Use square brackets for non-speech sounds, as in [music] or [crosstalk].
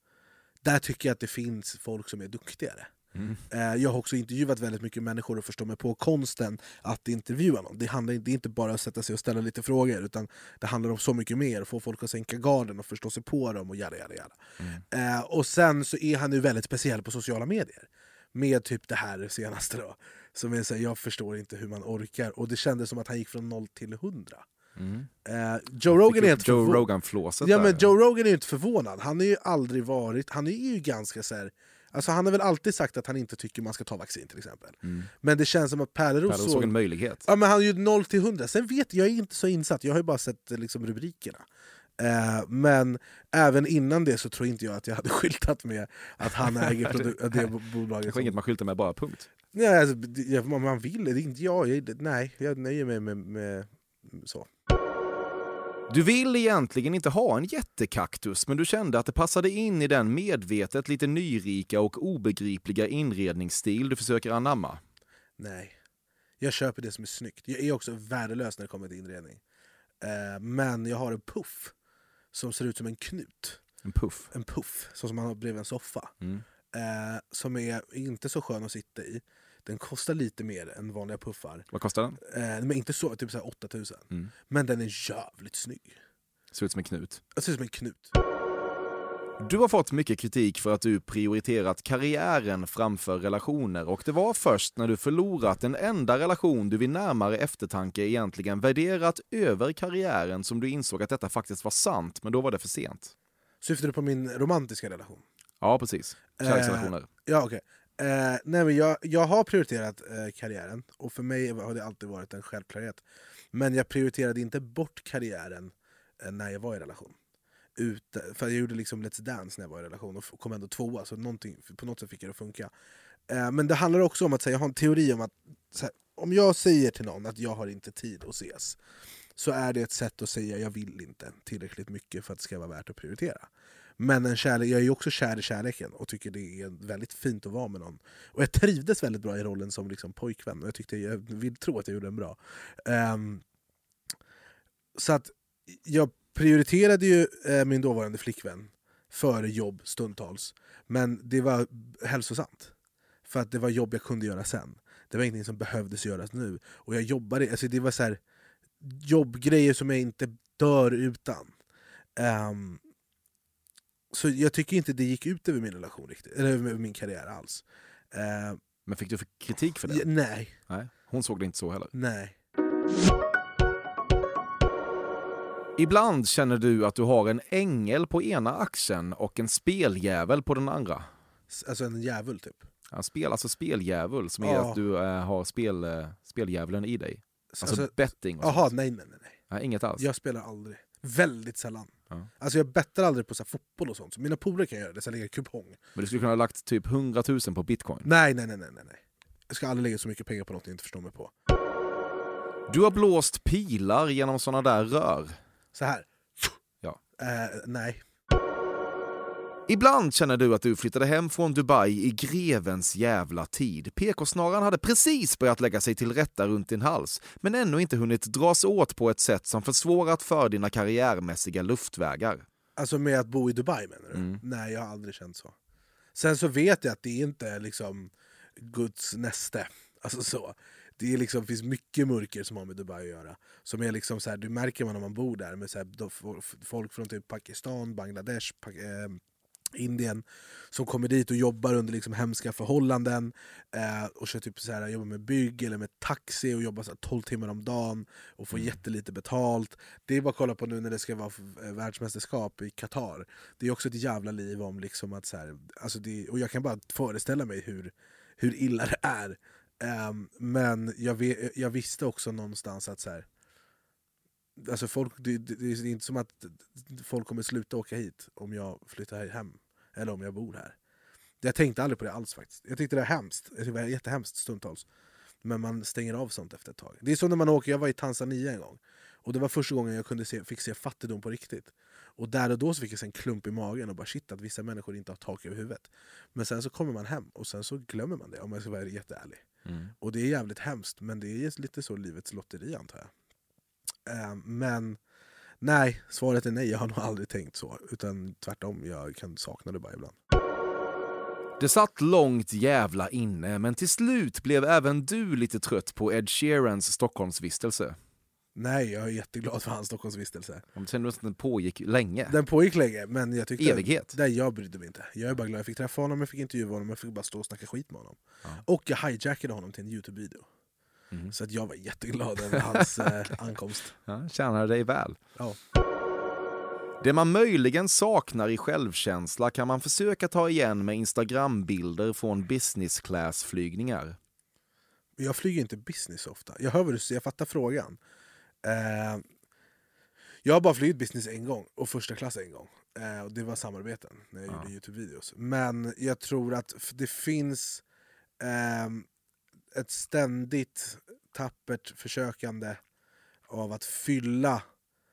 där tycker jag att det finns folk som är duktigare. Mm. Jag har också intervjuat väldigt mycket människor och förstår mig på konsten att intervjua någon. Det, handlar, det är inte bara att sätta sig och ställa lite frågor, utan det handlar om så mycket mer. Få folk att sänka garden och förstå sig på dem och jada, jada, jada. Mm. Eh, och sen så är han ju väldigt speciell på sociala medier. Med typ det här senaste då. Som är så här, jag förstår inte hur man orkar. Och det kändes som att han gick från 0 till 100. Mm. Uh, Joe Rogan är inte Joe Rogan flåset ja, men Joe Rogan är inte förvånad. Han har ju aldrig varit... Han är ju ganska så här, Alltså han har väl alltid sagt att han inte tycker man ska ta vaccin till exempel. Mm. Men det känns som att Pärleros såg... såg en möjlighet. Ja, men han är ju 0 till 100. Sen vet jag, är inte så insatt, jag har ju bara sett liksom, rubrikerna. Eh, men även innan det så tror inte jag att jag hade [laughs] skyltat med att han äger [laughs] det bolaget. Det är inget man skyltar med bara, punkt. Nej, alltså, man vill, det är inte jag. jag nej, jag nöjer mig med, med så. Du vill egentligen inte ha en jättekaktus, men du kände att det passade in i den medvetet lite nyrika och obegripliga inredningsstil du försöker anamma. Nej, jag köper det som är snyggt. Jag är också värdelös när det kommer till inredning. Eh, men jag har en puff som ser ut som en knut. En puff? En puff, så som man har bredvid en soffa. Mm. Eh, som är inte så skön att sitta i. Den kostar lite mer än vanliga puffar. Vad kostar den? Eh, men inte så, typ så 8000. Mm. Men den är jävligt snygg. Ser ut som en knut. Det ser ut som en knut. Du har fått mycket kritik för att du prioriterat karriären framför relationer och det var först när du förlorat den enda relation du vid närmare eftertanke egentligen värderat över karriären som du insåg att detta faktiskt var sant, men då var det för sent. Syftar du på min romantiska relation? Ja, precis. Kärleksrelationer. Eh, ja, okay. Eh, nej, men jag, jag har prioriterat eh, karriären, och för mig har det alltid varit en självklarhet. Men jag prioriterade inte bort karriären eh, när jag var i relation. Ut, för jag gjorde liksom Let's Dance när jag var i relation och kom ändå tvåa, så på något sätt fick jag det att funka. Eh, men det handlar också om att här, jag har en teori om att här, om jag säger till någon att jag har inte tid att ses, så är det ett sätt att säga jag vill inte tillräckligt mycket för att det ska vara värt att prioritera. Men en kärlek, jag är ju också kär i kärleken och tycker det är väldigt fint att vara med någon. Och jag trivdes väldigt bra i rollen som liksom pojkvän och jag, tyckte, jag vill tro att jag gjorde den bra. Um, så att jag prioriterade ju eh, min dåvarande flickvän före jobb stundtals. Men det var hälsosamt. För att det var jobb jag kunde göra sen. Det var ingenting som behövdes göras nu. Och jag jobbade, alltså det var så här, jobbgrejer som jag inte dör utan. Um, så jag tycker inte det gick ut över min relation riktigt, eller över min karriär alls. Uh, Men fick du för kritik för det? Ja, nej. nej. Hon såg det inte så heller? Nej. Ibland känner du att du har en ängel på ena axeln och en speljävel på den andra. Alltså en djävul typ? Ja, spel, alltså speldjävul, som är att du äh, har spel, äh, speldjävulen i dig. Alltså, alltså betting Jaha, nej, nej nej. nej. inget alls? Jag spelar aldrig. Väldigt sällan. Ja. Alltså jag bettar aldrig på så fotboll och sånt, så mina polare kan göra det, så jag lägger kupong. Men du skulle kunna ha lagt typ 100 000 på bitcoin? Nej, nej, nej, nej, nej. Jag ska aldrig lägga så mycket pengar på något jag inte förstår mig på. Du har blåst pilar genom såna där rör. Så här. Ja. Uh, nej. Ibland känner du att du flyttade hem från Dubai i grevens jävla tid. PK-snaran hade precis börjat lägga sig till rätta runt din hals, men ännu inte hunnit dras åt på ett sätt som försvårat för dina karriärmässiga luftvägar. Alltså med att bo i Dubai menar du? Mm. Nej, jag har aldrig känt så. Sen så vet jag att det inte är liksom Guds näste. Alltså så. Det är liksom, finns mycket mörker som har med Dubai att göra. Som är liksom så här, det märker man när man bor där med så här, folk från typ Pakistan, Bangladesh, eh, Indien som kommer dit och jobbar under liksom hemska förhållanden eh, och kör typ så här, jobbar med bygg eller med taxi och jobbar så här 12 timmar om dagen och får mm. jättelite betalt. Det är bara att kolla på nu när det ska vara eh, världsmästerskap i Qatar. Det är också ett jävla liv om liksom att så här, alltså det, och jag kan bara föreställa mig hur, hur illa det är. Um, men jag, vet, jag, visste också någonstans att så här, Alltså folk, det, det, det, är inte som att folk kommer sluta åka hit om jag flyttar hem. Eller om jag bor här. Jag tänkte aldrig på det alls faktiskt. Jag tyckte det var hemskt. Jag tyckte det var jättehemskt stundtals. Men man stänger av sånt efter ett tag. Det är som när man åker, jag var i Tanzania en gång. Och det var första gången jag kunde se, fick se fattigdom på riktigt. Och där och då så fick jag en klump i magen och bara shit att vissa människor inte har tak över huvudet. Men sen så kommer man hem och sen så glömmer man det om jag ska vara jätteärlig. Mm. Och det är jävligt hemskt men det är lite så livets lotteri antar jag. Eh, men nej, svaret är nej, jag har nog aldrig tänkt så. Utan tvärtom, jag kan sakna det bara ibland. Det satt långt jävla inne, men till slut blev även du lite trött på Ed Sheerans Stockholmsvistelse. Nej, jag är jätteglad för hans Stockholmsvistelse. Om kände att den pågick länge. Den pågick länge, men jag tyckte... Evighet. Nej, jag brydde mig inte. Jag är bara glad jag fick träffa honom, jag fick intervjua honom, jag fick bara stå och snacka skit med honom. Ja. Och jag hijackade honom till en Youtube-video. Mhm. Så att jag var jätteglad över [laughs] hans eh, ankomst. Ja, tjänar dig väl. Ja. Det man möjligen saknar i självkänsla kan man försöka ta igen med Instagram-bilder från business class-flygningar. Jag flyger inte business ofta. Jag hör vad du säger, jag fattar frågan. Eh, jag har bara flugit business en gång, och första klass en gång. Eh, och det var samarbeten när jag Ja. gjorde Youtube-videos. Men jag tror att det finns ehm, ett ständigt tappert försökande av att fylla